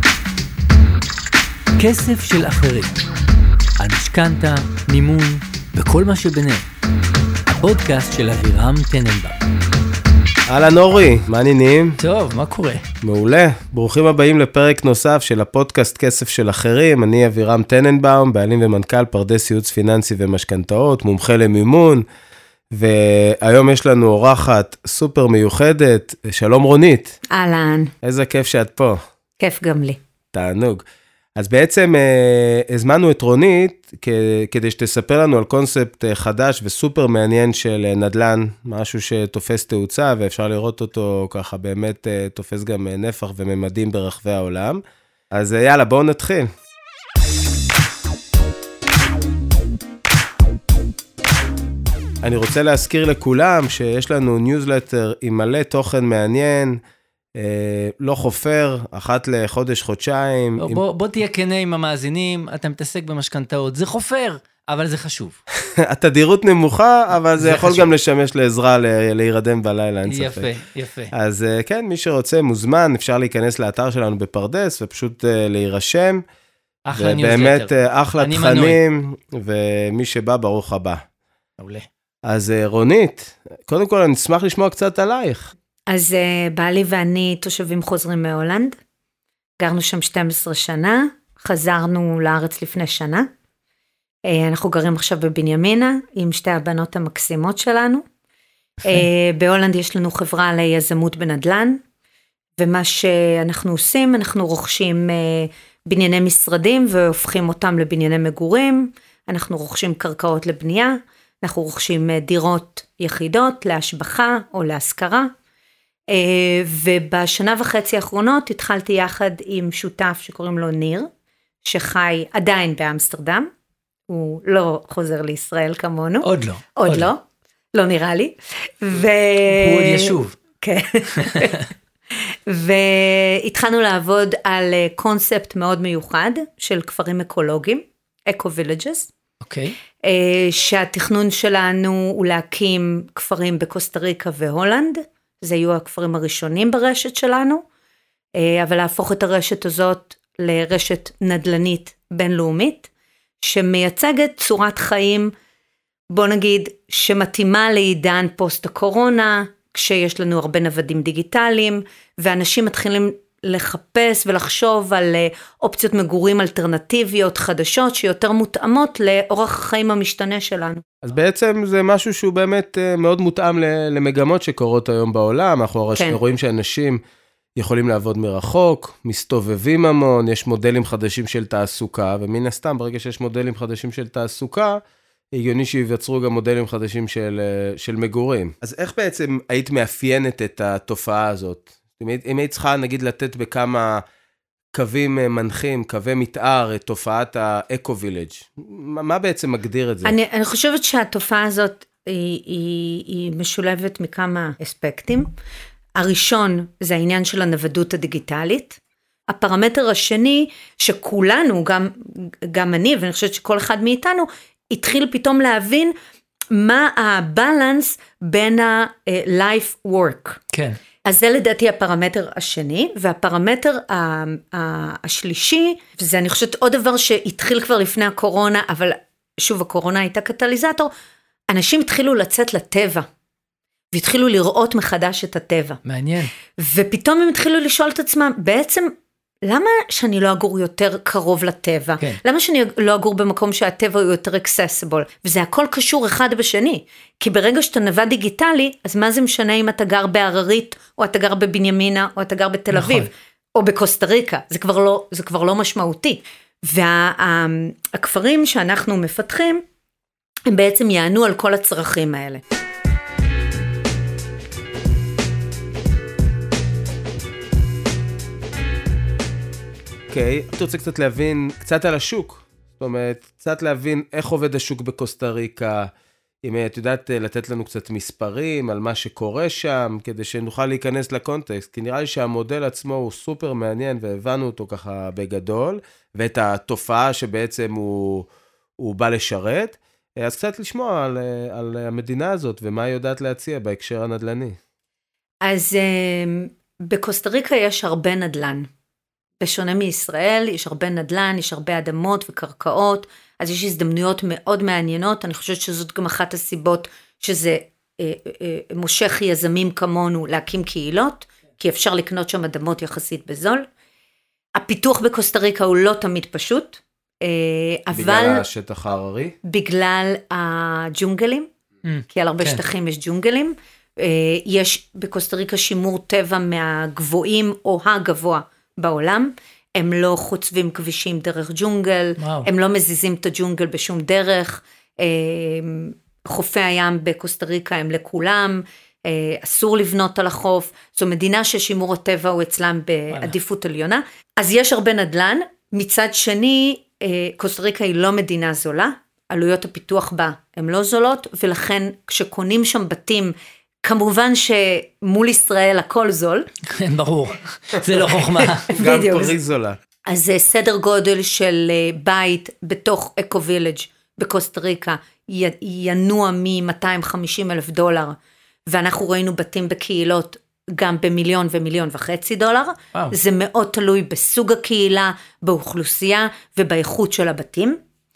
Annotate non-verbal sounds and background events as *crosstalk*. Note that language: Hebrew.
כסף של אחרים. על משכנתה, מימון וכל מה שביניהם. הפודקאסט של אבירם טננבאום. אהלן אורי, מה העניינים? טוב, מה קורה? מעולה. ברוכים הבאים לפרק נוסף של הפודקאסט כסף של אחרים. אני אבירם טננבאום, בעלים ומנכ"ל פרדס ייעוץ פיננסי ומשכנתאות, מומחה למימון. והיום יש לנו אורחת סופר מיוחדת, שלום רונית. אהלן, איזה כיף שאת פה. כיף גם לי. תענוג. אז בעצם אה, הזמנו את רונית כ- כדי שתספר לנו על קונספט אה, חדש וסופר מעניין של אה, נדל"ן, משהו שתופס תאוצה ואפשר לראות אותו ככה באמת אה, תופס גם אה, נפח וממדים ברחבי העולם. אז אה, יאללה, בואו נתחיל. אני רוצה להזכיר לכולם שיש לנו ניוזלטר עם מלא תוכן מעניין, לא חופר, אחת לחודש, חודשיים. בוא, עם- בוא, בוא תהיה כנה עם המאזינים, אתה מתעסק במשכנתאות, זה חופר, אבל זה חשוב. *laughs* התדירות נמוכה, אבל זה זה יכול חשוב. גם לשמש לעזרה להירדם בלילה, אין ספק. יפה, יפה. אז אה, כן, מי שרוצה מוזמן, אפשר להיכנס לאתר שלנו בפרדס ופשוט אה, להירשם. אחלה ניוזלטר. אה, אחלה. תכנים, ומי שבא, ברוך הבא. מעולה. אז אה, רונית, קודם כל אני אשמח לשמוע קצת עלייך. אז uh, בעלי ואני תושבים חוזרים מהולנד, גרנו שם 12 שנה, חזרנו לארץ לפני שנה. Uh, אנחנו גרים עכשיו בבנימינה עם שתי הבנות המקסימות שלנו. Uh, בהולנד יש לנו חברה ליזמות בנדל"ן, ומה שאנחנו עושים, אנחנו רוכשים בנייני משרדים והופכים אותם לבנייני מגורים, אנחנו רוכשים קרקעות לבנייה, אנחנו רוכשים אה, דירות יחידות להשבחה או להשכרה. אה, ובשנה וחצי האחרונות התחלתי יחד עם שותף שקוראים לו ניר, שחי עדיין באמסטרדם, הוא לא חוזר לישראל כמונו, עוד לא. עוד לא, לא נראה לי. ו... הוא עוד ישוב. כן. *laughs* והתחלנו לעבוד על אה, קונספט מאוד מיוחד של כפרים אקולוגיים, אקו-וילג'ס. אוקיי. אה, שהתכנון שלנו הוא להקים כפרים בקוסטה ריקה והולנד, זה יהיו הכפרים הראשונים ברשת שלנו, אה, אבל להפוך את הרשת הזאת לרשת נדל"נית בינלאומית, שמייצגת צורת חיים, בוא נגיד, שמתאימה לעידן פוסט הקורונה, כשיש לנו הרבה נוודים דיגיטליים, ואנשים מתחילים לחפש ולחשוב על אה, אופציות מגורים אלטרנטיביות חדשות שיותר מותאמות לאורח החיים המשתנה שלנו. אז בעצם זה משהו שהוא באמת אה, מאוד מותאם ל- למגמות שקורות היום בעולם. אנחנו הרי כן. רואים שאנשים יכולים לעבוד מרחוק, מסתובבים המון, יש מודלים חדשים של תעסוקה, ומן הסתם, ברגע שיש מודלים חדשים של תעסוקה, הגיוני שייווצרו גם מודלים חדשים של, אה, של מגורים. אז איך בעצם היית מאפיינת את התופעה הזאת? אם היית, אם היית צריכה, נגיד, לתת בכמה קווים אה, מנחים, קווי מתאר, את תופעת האקו-וילג', מה, מה בעצם מגדיר את זה? אני, אני חושבת שהתופעה הזאת היא, היא, היא משולבת מכמה אספקטים. הראשון זה העניין של הנוודות הדיגיטלית. הפרמטר השני, שכולנו, גם, גם אני, ואני חושבת שכל אחד מאיתנו, התחיל פתאום להבין מה הבלנס בין ה-life work. כן. אז זה לדעתי הפרמטר השני, והפרמטר השלישי, וזה אני חושבת עוד דבר שהתחיל כבר לפני הקורונה, אבל שוב, הקורונה הייתה קטליזטור, אנשים התחילו לצאת לטבע, והתחילו לראות מחדש את הטבע. מעניין. ופתאום הם התחילו לשאול את עצמם, בעצם, למה שאני לא אגור יותר קרוב לטבע? כן. למה שאני לא אגור במקום שהטבע הוא יותר אקססיבול? וזה הכל קשור אחד בשני. כי ברגע שאתה נווד דיגיטלי, אז מה זה משנה אם אתה גר בהררית, או אתה גר בבנימינה, או אתה גר בתל נכון. אביב, או בקוסטה ריקה, זה כבר לא, זה כבר לא משמעותי. והכפרים שאנחנו מפתחים, הם בעצם יענו על כל הצרכים האלה. אוקיי, הייתי רוצה קצת להבין קצת על השוק. זאת אומרת, קצת להבין איך עובד השוק בקוסטה ריקה, אם את יודעת אה, לתת לנו קצת מספרים על מה שקורה שם, כדי שנוכל להיכנס לקונטקסט, כי נראה לי שהמודל עצמו הוא סופר מעניין והבנו אותו ככה בגדול, ואת התופעה שבעצם הוא, הוא בא לשרת. אה, אז קצת לשמוע על, אה, על המדינה הזאת ומה היא יודעת להציע בהקשר הנדל"ני. אז בקוסטה ריקה יש הרבה נדל"ן. בשונה מישראל, יש הרבה נדל"ן, יש הרבה אדמות וקרקעות, אז יש הזדמנויות מאוד מעניינות, אני חושבת שזאת גם אחת הסיבות שזה אה, אה, מושך יזמים כמונו להקים קהילות, כי אפשר לקנות שם אדמות יחסית בזול. הפיתוח בקוסטה ריקה הוא לא תמיד פשוט, אה, אבל... בגלל השטח ההררי? בגלל הג'ונגלים, Mm, כי על הרבה כן. שטחים יש ג'ונגלים. אה, יש בקוסטה ריקה שימור טבע מהגבוהים או הגבוה בעולם. הם לא חוצבים כבישים דרך ג'ונגל, וואו. הם לא מזיזים את הג'ונגל בשום דרך. אה, חופי הים בקוסטה ריקה הם לכולם, אה, אסור לבנות על החוף. זו מדינה ששימור הטבע הוא אצלם בעדיפות עליונה. אז יש הרבה נדל"ן. מצד שני, אה, קוסטה ריקה היא לא מדינה זולה, עלויות הפיתוח בה הן לא זולות, ולכן כשקונים שם בתים, כמובן שמול ישראל הכל זול, כן, ברור. זה לא חוכמה. *laughs* גם. פריז זולה. אז זה סדר גודל של אה, בית בתוך אקו וילג' בקוסטה ריקה ינוע מ-250 אלף דולר, ואנחנו ראינו בתים בקהילות גם במיליון ומיליון וחצי דולר. וואו. זה מאוד תלוי בסוג הקהילה, באוכלוסייה ובאיכות של הבתים.